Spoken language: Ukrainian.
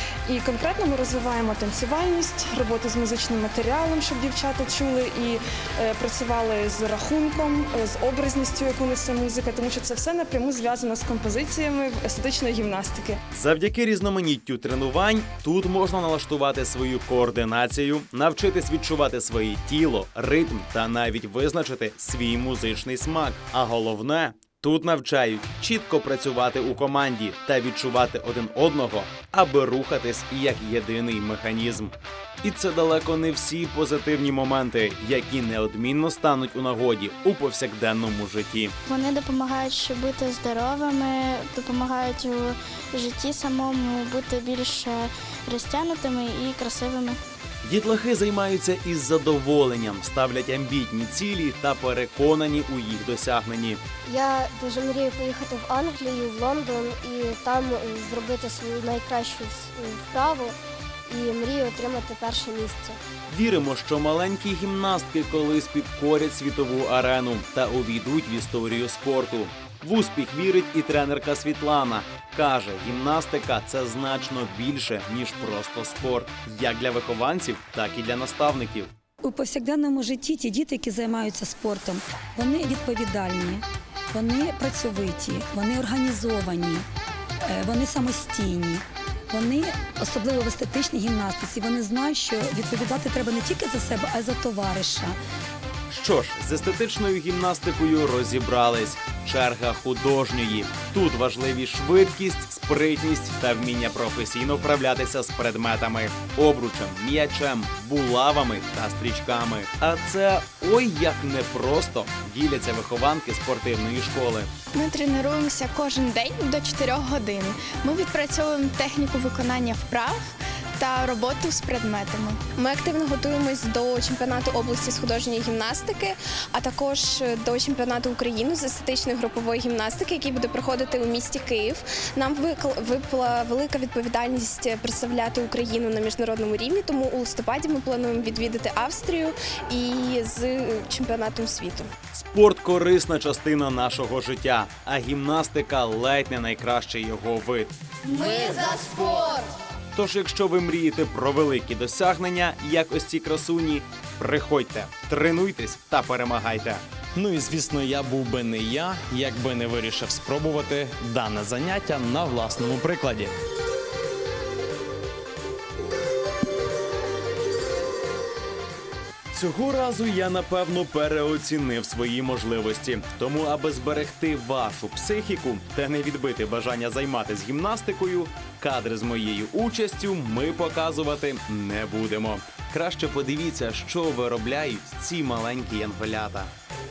І конкретно ми розвиваємо танцювальність, роботу з музичним матеріалом, щоб дівчата чули і е, працювали з рахунком, е, з образністю, яку несе музика, тому що це все напряму зв'язано з композиціями естетичної гімнастики. Завдяки різноманіттю тренувань тут можна налаштувати свою координацію, навчитись відчувати своє тіло, ритм та навіть визначити свій музичний смак. А головне. Тут навчають чітко працювати у команді та відчувати один одного, аби рухатись як єдиний механізм. І це далеко не всі позитивні моменти, які неодмінно стануть у нагоді у повсякденному житті. Вони допомагають, бути здоровими, допомагають у житті самому бути більш розтягнутими і красивими. Дітлахи займаються із задоволенням, ставлять амбітні цілі та переконані у їх досягненні. Я дуже мрію поїхати в Англію, в Лондон і там е, зробити свою найкращу вправу і мрію отримати перше місце. Віримо, що маленькі гімнастки колись підкорять світову арену та увійдуть в історію спорту. В успіх вірить і тренерка Світлана. Каже, гімнастика це значно більше, ніж просто спорт, як для вихованців, так і для наставників. У повсякденному житті ті діти, які займаються спортом, вони відповідальні, вони працьовиті, вони організовані, е, вони самостійні. Вони, особливо в естетичній гімнастиці, вони знають, що відповідати треба не тільки за себе, а й за товариша. Що ж, з естетичною гімнастикою розібрались. Черга художньої. Тут важливі швидкість, спритність та вміння професійно вправлятися з предметами, обручем, м'ячем, булавами та стрічками. А це ой як непросто діляться вихованки спортивної школи. Ми тренуємося кожен день до 4 годин. Ми відпрацьовуємо техніку виконання вправ та роботу з предметами. Ми активно готуємось до чемпіонату області з художньої гімнастики, а також до чемпіонату України з естетичної групової гімнастики, який буде проходити у місті Київ. Нам випала велика відповідальність представляти Україну на міжнародному рівні. Тому у листопаді ми плануємо відвідати Австрію і з чемпіонатом світу. Спорт корисна частина нашого життя, а гімнастика ледь не найкращий його вид. Ми за спорт! Тож, якщо ви мрієте про великі досягнення, як ось ці красуні, приходьте, тренуйтесь та перемагайте. Ну і звісно, я був би не я, якби не вирішив спробувати дане заняття на власному прикладі. Цього разу я напевно переоцінив свої можливості. Тому, аби зберегти вашу психіку та не відбити бажання займатися гімнастикою, кадри з моєю участю ми показувати не будемо. Краще подивіться, що виробляють ці маленькі янголята.